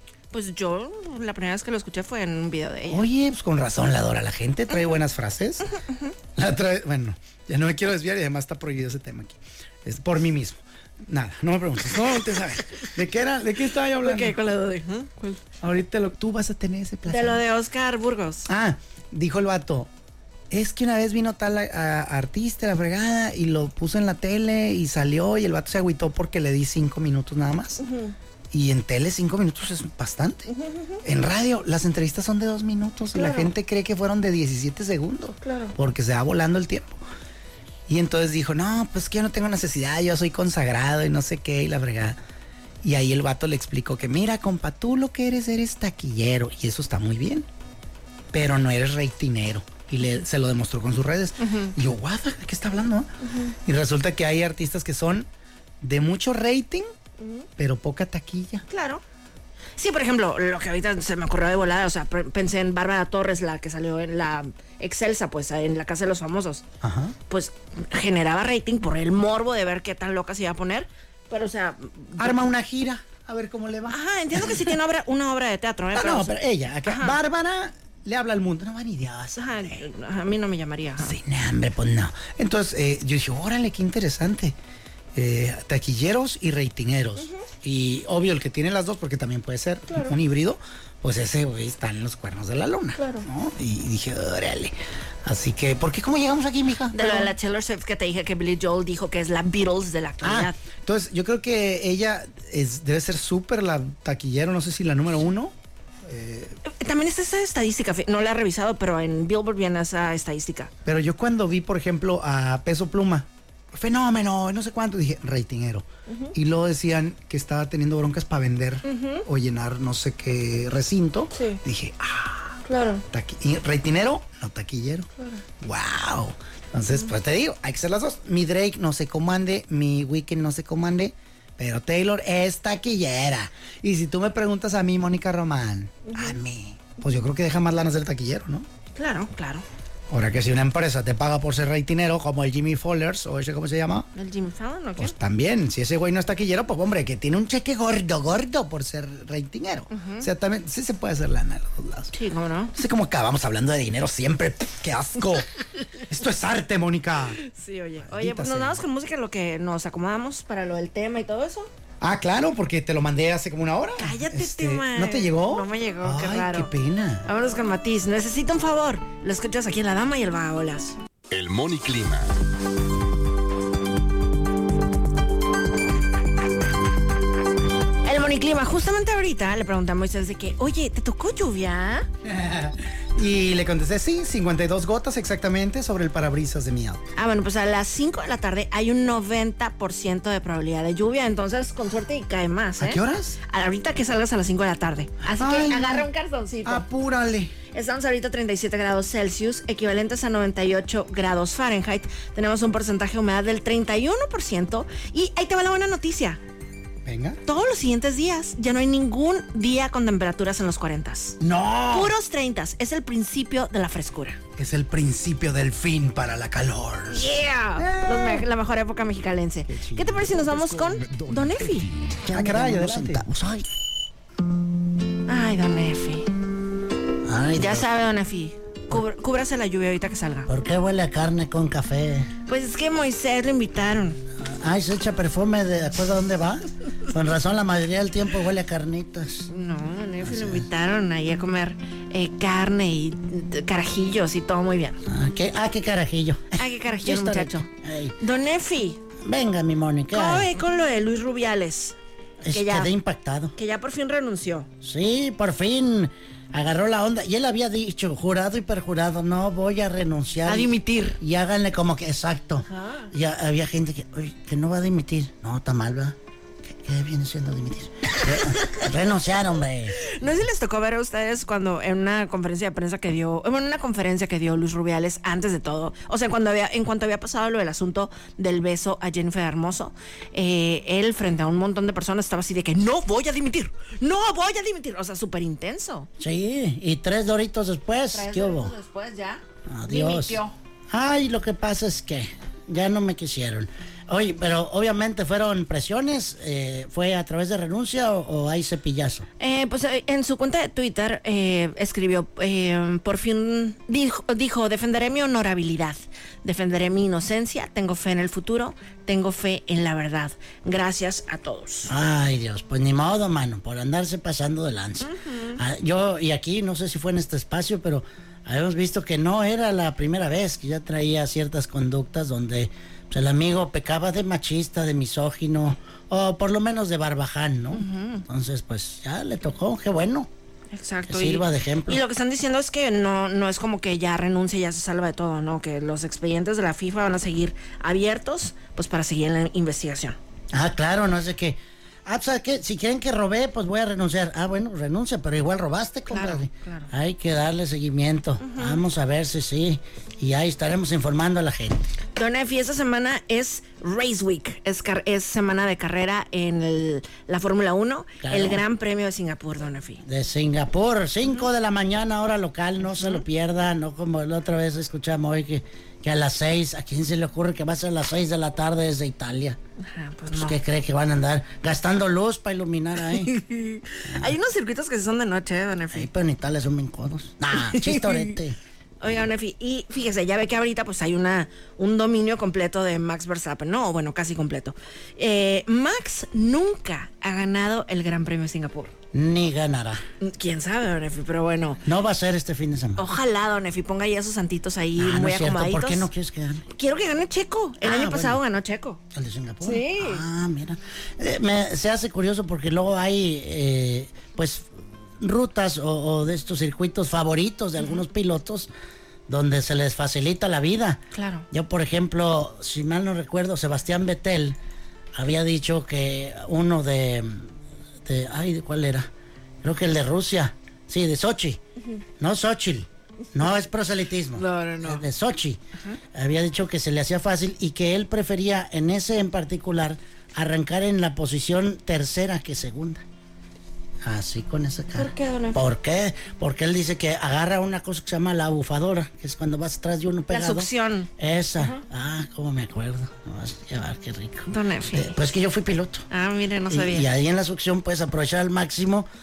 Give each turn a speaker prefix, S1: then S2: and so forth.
S1: Pues yo, la primera vez que lo escuché fue en un video de ella.
S2: Oye, pues con razón la adora la gente, trae buenas frases. La trae. Bueno, ya no me quiero desviar y además está prohibido ese tema aquí. Es por mí mismo. Nada, no me preguntes. No, te sabes. ¿De qué era? ¿De qué estaba yo hablando?
S1: Ok, con la duda de- ¿eh? ¿Cuál?
S2: Ahorita lo, tú vas a tener ese placer.
S1: De lo de Oscar Burgos.
S2: Ah, dijo el vato. Es que una vez vino tal a- a- artista, la fregada, y lo puso en la tele y salió y el vato se agüitó porque le di cinco minutos nada más. Y en tele cinco minutos es bastante. En radio las entrevistas son de dos minutos y la gente cree que fueron de 17 segundos. Porque se va volando el tiempo. Y entonces dijo, no, pues que yo no tengo necesidad, yo soy consagrado y no sé qué, y la fregada. Y ahí el vato le explicó que, mira, compa, tú lo que eres, eres taquillero. Y eso está muy bien. Pero no eres reitinero. Y le- se lo demostró con sus redes. Y yo, what, the- ¿de qué está hablando? ah?" Y resulta que hay artistas que son de mucho rating, pero poca taquilla.
S1: Claro. Sí, por ejemplo, lo que ahorita se me ocurrió de volada, o sea, pre- pensé en Bárbara Torres, la que salió en la Excelsa, pues en la Casa de los Famosos.
S2: Ajá.
S1: Pues generaba rating por el morbo de ver qué tan loca se iba a poner. Pero, o sea.
S2: Arma una gira, a ver cómo le va.
S1: Ajá, entiendo que sí tiene obra, una obra de teatro, ¿eh?
S2: Ah, No,
S1: o
S2: no,
S1: sea,
S2: pero ella, acá,
S1: Ajá.
S2: Bárbara le habla al mundo. No van ni Dios.
S1: ajá, ajá, a mí no me llamaría. ajá.
S2: Sí, no, hombre, pues no. Entonces eh, yo dije, órale, qué interesante. Eh, taquilleros y reitineros. Y obvio, el que tiene las dos, porque también puede ser un híbrido, pues ese güey está en los cuernos de la lona. ¿no? Y dije, órale. Así que, ¿por qué? ¿Cómo llegamos aquí, mija?
S1: De lo de la Taylor Swift que te dije que Billy Joel dijo que es la Beatles de la
S2: Ah,
S1: actualidad.
S2: entonces yo creo que ella es, debe ser súper la taquillero, no sé si la número uno.
S1: Ah. También está esa estadística, fi- no la he revisado, pero en Billboard viene esa estadística.
S2: Pero yo cuando vi, por ejemplo, a Peso Pluma, fenómeno, no sé cuánto, dije, ratingero. Y luego decían que estaba teniendo broncas para vender o llenar no sé qué recinto.
S1: Sí.
S2: Dije, ah,
S1: Claro.
S2: taqui- y ratinero, no taquillero. Wow. Entonces, pues te digo, hay que ser las dos. Mi Drake no se comande, mi Weekend no se comande, pero Taylor es taquillera. Y si tú me preguntas a mí, Mónica Román, a mí, pues yo creo que deja más lana ser taquillero, ¿no?
S1: Claro, claro.
S2: Ahora que si una empresa te paga por ser reitinero, como el Jimmy Fallers, o ese cómo se llama,
S1: ¿El Jimmy Fallon o qué?
S2: pues también, si ese güey no es taquillero, pues hombre, que tiene un cheque gordo, gordo por ser reitinero. O sea, también sí se puede hacer lana de los dos lados.
S1: Sí, cómo no.
S2: No sé cómo acabamos hablando de dinero siempre. Pff, ¡Qué asco! Esto es arte, Mónica.
S1: Sí, oye. Oye,
S2: Maldita
S1: pues
S2: sea.
S1: nos damos con música en lo que nos acomodamos para lo del tema y todo eso.
S2: Ah, claro, porque te lo mandé hace como una hora.
S1: Cállate,
S2: Este,
S1: tema.
S2: ¿No te llegó?
S1: No me llegó, qué
S2: Ay,
S1: raro.
S2: qué pena.
S1: Vámonos con Matiz. Necesito un favor. Lo escuchas aquí en La Dama y el Vagabolas.
S3: El Moniclima.
S1: El Moniclima, justamente ahorita le preguntamos a Moisés de que, oye, ¿te tocó lluvia?
S2: Y le contesté, sí, 52 gotas exactamente sobre el parabrisas de mi auto.
S1: Ah, bueno, pues a las 5 de la tarde hay un 90% de probabilidad de lluvia, entonces con suerte y cae más, ¿eh?
S2: ¿A qué horas?
S1: A- Ahorita que salgas a las 5 de la tarde. Así
S2: Ay,
S1: que
S2: no. Ah.
S1: agarra un cartoncito.
S2: Apúrale.
S1: Estamos ahorita a 37 grados Celsius, equivalentes a 98 grados Fahrenheit. Tenemos un porcentaje de humedad del 31%. Y ahí te va la buena noticia.
S2: Venga.
S1: Todos los siguientes días ya no hay ningún día con temperaturas en los 40.
S2: No.
S1: Puros 30 es el principio de la frescura.
S2: Es el principio del fin para la calor.
S1: Yeah. Los me- la mejor época mexicalense. Qué, te parece si nos vamos con Don Efi?
S2: Ah, caray, adelante.
S4: Ay,
S1: Ay, Don Efi.
S4: ay,
S1: Ya
S4: Dios.
S1: sabe, Don Efi. Cubr- cúbrase la lluvia ahorita que salga.
S4: ¿Por qué huele a carne con café?
S1: Pues es que Moisés lo invitaron.
S4: Ay, se echa perfume de acuerdo a dónde va. Con razón, la mayoría del tiempo huele a carnitas.
S1: No, Don Efi lo invitaron ahí a comer eh, carne y mm, carajillos y todo muy bien.
S4: Ah, qué, ah, qué carajillo.
S1: Ah, qué carajillo,
S4: Qué historia.
S1: muchacho.
S4: Ay,
S1: Don Efi,
S4: venga, mi Mónica.
S1: ¿cómo
S4: Ay,
S1: ve con lo de Luis Rubiales?
S4: es-
S1: que ya-
S4: Quedé impactado.
S1: Que ya por fin renunció.
S4: Sí, por fin agarró la onda. Y él había dicho, jurado y perjurado, no voy a renunciar.
S1: A dimitir.
S4: Y háganle como que, exacto.
S1: Ajá.
S4: Y ha- había gente que, "Uy, que no va a dimitir. No, está mal, ¿verdad? ¿Qué, qué viene siendo dimitir? Re- Renunciar, hombre.
S1: No sé si les tocó ver a ustedes cuando en una conferencia de prensa que dio, bueno, en una conferencia que dio Luis Rubiales antes de todo, o sea, cuando había, en cuanto había pasado lo del asunto del beso a Jennifer Hermoso, eh, él frente a un montón de personas estaba así de que no voy a dimitir, no voy a dimitir, o sea, súper intenso.
S4: Sí, y tres doritos después, ¿qué hubo?
S1: Después ya.
S4: Adiós. Ay, lo que pasa es que ya no me quisieron. Oye, pero obviamente fueron presiones, eh, fue a través de renuncia o, o hay cepillazo.
S1: Eh, pues eh, en su cuenta de Twitter eh, escribió, eh, por fin dijo, dijo, defenderé mi honorabilidad, defenderé mi inocencia, tengo fe en el futuro, tengo fe en la verdad. Gracias a todos.
S4: Ay, Dios, pues ni modo, mano, por andarse pasando de lanza. Ah, yo, y aquí, no sé si fue en este espacio, pero habíamos visto que no era la primera vez que ya traía ciertas conductas donde pues, el amigo pecaba de machista, de misógino, o por lo menos de barbaján, ¿no? Entonces, pues ya le tocó, qué bueno.
S1: Exacto.
S4: Que sirva de ejemplo.
S1: Y lo que están diciendo es que no, no es como que ya renuncie, ya se salva de todo, ¿no? Que los expedientes de la FIFA van a seguir abiertos, pues para seguir en la investigación.
S4: Ah, claro, no sé qué. Ah, pues, ¿sabes qué? Si quieren que robé, pues voy a renunciar. Ah, bueno, renuncia, pero igual robaste, compadre.
S1: claro.
S4: Hay que darle seguimiento. Vamos a ver si sí. Y ahí estaremos informando a la gente.
S1: Don Efi, esta semana es Race Week, es, car- es semana de carrera en el- la Fórmula 1,
S4: Claro.
S1: el Gran Premio de Singapur, Don Efi.
S4: De Singapur, 5 de la mañana, hora local, no se lo pierda, no como la otra vez escuchamos hoy que, que a las 6, ¿a quién se le ocurre que va a ser a las 6 de la tarde desde Italia?
S1: Ajá, pues
S4: Pues,
S1: no.
S4: ¿Qué cree que van a andar? Gastando luz para iluminar ahí.
S1: Hay unos circuitos que sí son de noche, ¿eh, Don
S4: Ahí,
S1: Efi.
S4: pero en Italia son bien codos. Nah, chistorete.
S1: Oiga, Don Efi, y fíjese, ya ve que ahorita pues hay una, un dominio completo de Max Verstappen, no, bueno, casi completo. Eh, Max nunca ha ganado el Gran Premio de Singapur.
S4: ni ganará.
S1: Quién sabe, don Efi, pero bueno.
S4: No va a ser este fin de semana.
S1: Ojalá, don Efi, ponga ya sus santitos ahí
S4: Ah, no
S1: muy
S4: es cierto.
S1: acomodaditos.
S4: ¿Por qué no quieres que gane?
S1: Quiero que gane Checo. El
S4: Ah,
S1: año pasado
S4: bueno.
S1: ganó Checo.
S4: ¿El de Singapur?
S1: Sí.
S4: Ah, mira. Eh, me- se hace curioso porque luego hay, eh, pues, rutas o, o de estos circuitos favoritos de algunos pilotos donde se les facilita la vida.
S1: Claro.
S4: Yo, por ejemplo, si mal no recuerdo, Sebastián Vettel había dicho que uno de, de- ay, ¿de ¿cuál era? Creo que el de Rusia. Sí, de Sochi. No Sochi. No es proselitismo.
S1: No, no, no.
S4: De Sochi. Había dicho que se le hacía fácil y que él prefería en ese en particular arrancar en la posición tercera que segunda. Así con esa cara.
S1: ¿Por qué, don Efe?
S4: ¿Por qué? Porque él dice que agarra una cosa que se llama la bufadora, que es cuando vas atrás de uno pegado.
S1: succión.
S4: Esa. Ah, cómo me acuerdo. Me vas a llevar, qué rico.
S1: Don Efi.
S4: Eh, pues que yo fui piloto.
S1: Ah, mire, no
S4: Y-
S1: sabía.
S4: Y, ahí en la succión puedes aprovechar al máximo